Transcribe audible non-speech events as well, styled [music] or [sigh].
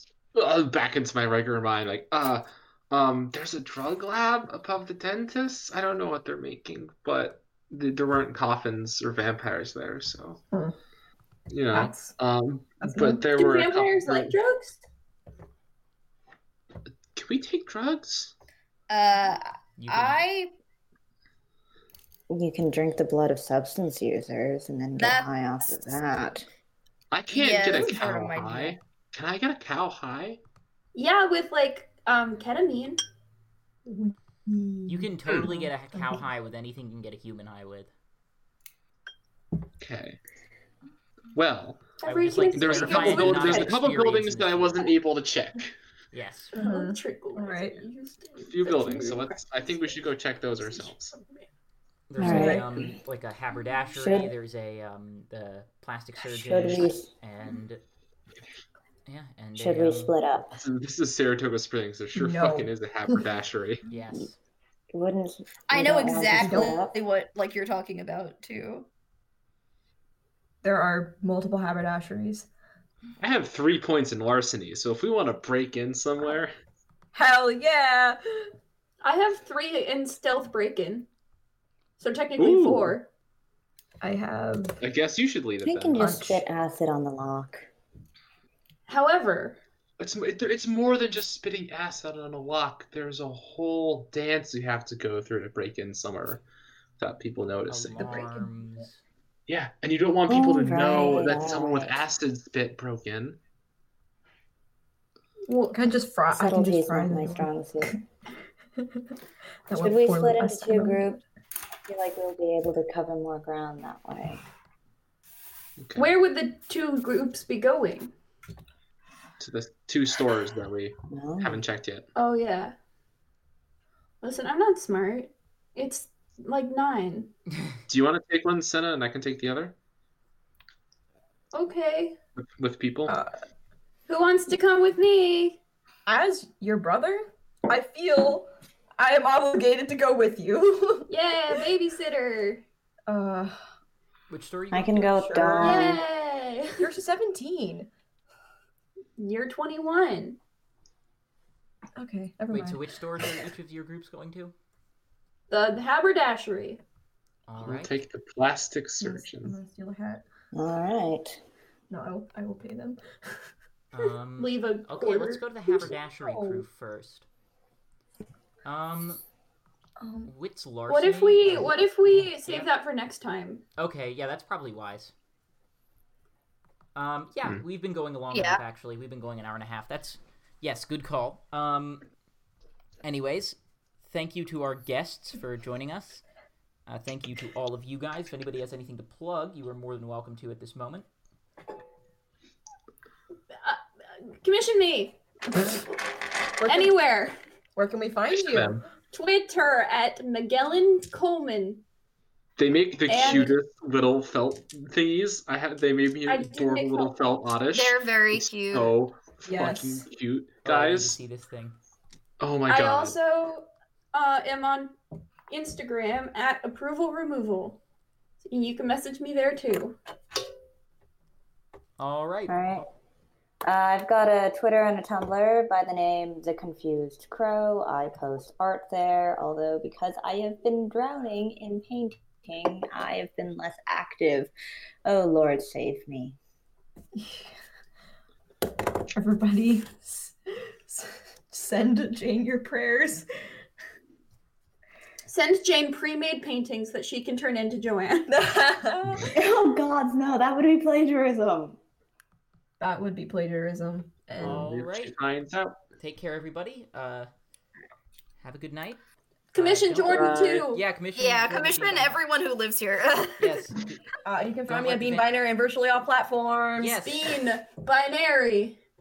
uh, back into my regular mind. Like, uh, um, there's a drug lab above the dentist. I don't know what they're making, but th- there weren't coffins or vampires there, so Hmm. you know. That's, Um, that's but there Do were. a couple- vampires like drugs? Can we take drugs? Uh, You can, I You can drink the blood of substance users and then get That's- high off of that. I can't Yeah, get a that's part of cow my deal. high. Can I get a cow high? Yeah, with like um ketamine. you can totally get Hmm. a cow high with anything you can get a human high with. Okay. Well, I would just like to there's a clarify couple I did build- not there's a have couple experience buildings in that I this. wasn't able to check. Yes. Uh-huh. Mhm. Trickle. Right. A few buildings, so let's. I think we should go check [laughs] those ourselves. There's Alright. a, um, like a haberdashery. Should- There's a um, the plastic Should surgeon we and yeah, and should a, we um, split up? So This is Saratoga Springs. There sure No. fucking is a haberdashery. Yes, Wouldn't I we know don't want to split up? exactly what like you're talking about too. There are multiple haberdasheries. I have three points in larceny, so if we want to break in somewhere, Hell yeah! I have three in stealth break-in, so technically Ooh. four. I have. I guess you should lead We it can then. just Lunch. spit acid on the lock. However, It's it- it's more than just spitting acid on a lock. There's a whole dance you have to go through to break in somewhere without people Oh noticing. alarms. Yeah, and you don't want people Oh, to know right, that someone with right. acid spit broke in. Well, can I just fry? I can Subtlety's just fry not my them. strong suit. That Should went poorly we split into last two time. groups? I feel like we'll be able to cover more ground that way. Okay. where would the two groups be going? To the two stores that we No? haven't checked yet. Oh yeah. Listen, I'm not smart. It's like nine. Do you want to take one, Senna, and I can take the other Okay. with, with people? Uh, Who wants to come with me? [laughs] As your brother, I feel I am obligated to go with you. [laughs] Yeah, babysitter. uh, Which story? I can go with Dawn. Yay. you're 17. You're 21. Okay, never Wait, mind. so which stores are each of your groups going to? The, the haberdashery. All We'll right. take the plastic I'm gonna- I'm surgeon. gonna steal a hat. All right. No, I will, I will pay them. Um, Leave a okay, let's quarter. go to the haberdashery Oh. crew first. Um, Um, wits larceny. What if we and- what if we save Yeah. that for next time? Okay, yeah, that's probably wise. Um, yeah, Hmm. we've been going a long Yeah. enough, actually. We've been going an hour and a half. That's, yes, good call. Um, anyways, thank you to our guests for joining us. Uh, thank you to all of you guys. If anybody has anything to plug, you are more than welcome to at this moment. Commission me where, can, anywhere. where can we find you? Them. Twitter at Magellan Coleman. They make the And- cutest little felt thingies. I have. They made me I an did make adorable little felt oddish. They're very It's cute. So Yes. fucking cute, Oh, I need to guys. see this thing. Oh my god. I also uh, am on Instagram at approval removal. You can message me there too. All right. All right. Uh, I've got a Twitter and a Tumblr by the name The Confused Crow. I post art there, although because I have been drowning in painting, I have been less active. Oh, Lord, save me. [laughs] Everybody, s- s- send Jane your [laughs] prayers. Send Jane pre-made paintings that she can turn into Joanne. that Oh, God, no, that would be plagiarism. would be plagiarism. Oh, And All If she right. finds out. Take care, everybody. Uh, have a good night. Commission don't- Jordan uh, too. Yeah, commission. Yeah, Jordan commission Peterson. everyone who lives here. [laughs] [laughs] Yes. uh, you can find me let at the Bean va- Binary and virtually all platforms. Yes. Bean binary.